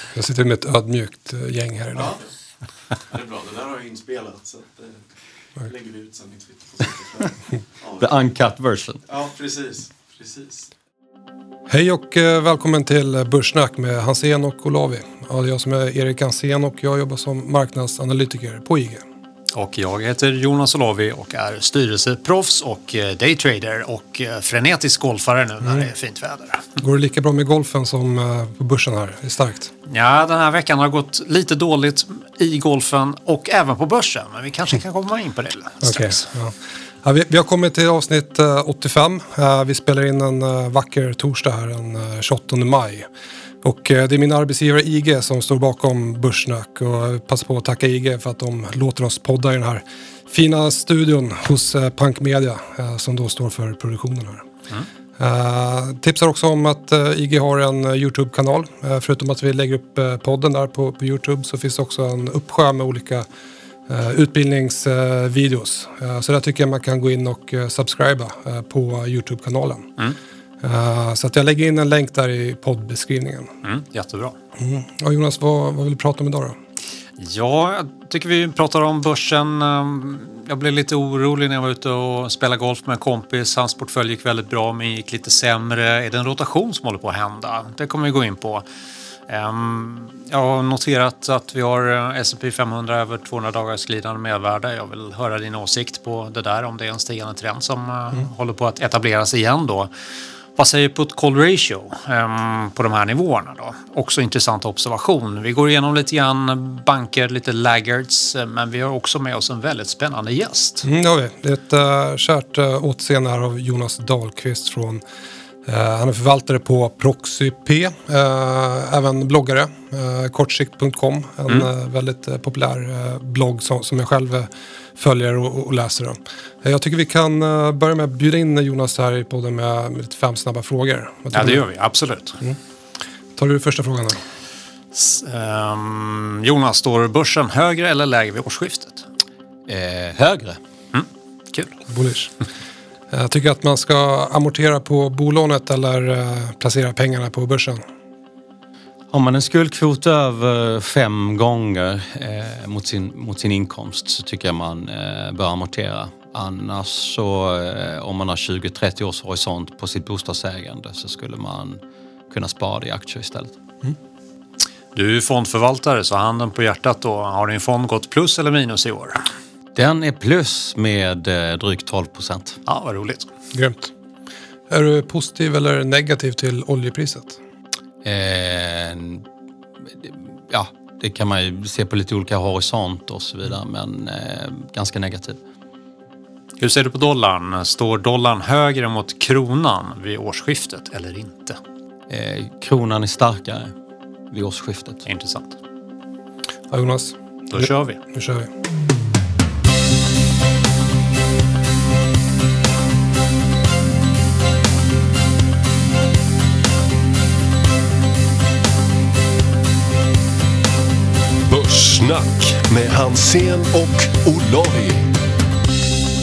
jag sitter med ett ödmjukt eh, gäng här idag. Det är bra, det där har jag inspelat så att, eh, lägger vi ut sen i Twitter. på Spotify. The ja, uncut version. ja, precis. precis. Hej och eh, välkommen till Börssnack med Hansén och Olavi. Ja, det är jag som är Erik Hansén och jag jobbar som marknadsanalytiker på IG. Och jag heter Jonas Olavi och är styrelseproffs och eh, daytrader och eh, frenetisk golfare nu när det är fint väder. Går det lika bra med golfen som eh, på börsen här? Det är starkt. Ja, den här veckan har gått lite dåligt i golfen och även på börsen. Men vi kanske kan komma in på det strax. ja. Ja, vi, har kommit till avsnitt eh, 85. Eh, vi spelar in en eh, vacker torsdag här den eh, 28 maj. Och eh, det är min arbetsgivare IG som står bakom Börssnack och jag passar på att tacka IG för att de låter oss podda i den här fina studion hos eh, Punk Media eh, som då står för produktionen här. Eh, tipsar också om att eh, IG har en eh, YouTube-kanal. Eh, förutom att vi lägger upp eh, podden där på, på YouTube så finns det också en uppsjö med olika utbildningsvideos. Uh, så där tycker jag man kan gå in och uh, subscriba på YouTube-kanalen. Uh, så att jag lägger in en länk där i poddbeskrivningen. Mm, jättebra. Och Jonas, vad, vad vill du prata om idag då? Ja, jag tycker vi pratar om börsen. Ehm, Jag blev lite orolig när jag var ute och spelade golf med en kompis. Hans portfölj gick väldigt bra, men gick lite sämre. Är det en rotation som håller på att hända? Det kommer vi gå in på. Ehm, Jag har noterat att vi har eh, S&P 500 över 200 dagars glidande medvärde. Jag vill höra din åsikt på det där, om det är en stigande trend som eh, håller på att etableras igen då. Vad säger put call ratio ehm, på de här nivåerna då? Också intressant observation. Vi går igenom lite grann banker, lite laggards, eh, men vi har också med oss en väldigt spännande gäst. Mm, det har vi. Det är ett uh, kärt uh, återseende här av Jonas Dahlqvist från eh, han är förvaltare på ProxyP, uh, även bloggare, uh, kortsikt.com, en eh, väldigt eh, populär eh, blogg som, jag själv eh, följer och, läser. Eh, jag tycker vi kan eh, börja med att bjuda in Jonas här i podden med, lite fem snabba frågor. Ja, det du? gör vi. Absolut. Tar du första frågan då? S- ehm, Jonas, står börsen högre eller lägre vid årsskiftet? Eh, högre. Kul. Bullish. Jag tycker att man ska amortera på bolånet eller eh, placera pengarna på börsen. Har man en skuldkvot över fem gånger eh, mot, sin, mot sin inkomst så tycker jag man eh, bör amortera. Annars så, eh, om man har 20-30 års horisont på sitt bostadsägande så skulle man kunna spara det i aktier istället. Du är fondförvaltare, så handen på hjärtat då. Har din fond gått plus eller minus i år? Den är plus med eh, drygt 12 procent. Ja, vad roligt. Grymt. Är du positiv eller negativ till oljepriset? Eh, ja, det kan man ju se på lite olika horisont och så vidare, men eh, ganska negativ. Hur ser du på dollarn? Står dollarn högre mot kronan vid årsskiftet eller inte? Eh, kronan är starkare vid årsskiftet. Intressant. Ja, Jonas, Då kör vi. nu kör vi. Börssnack med Hansén och Olavi.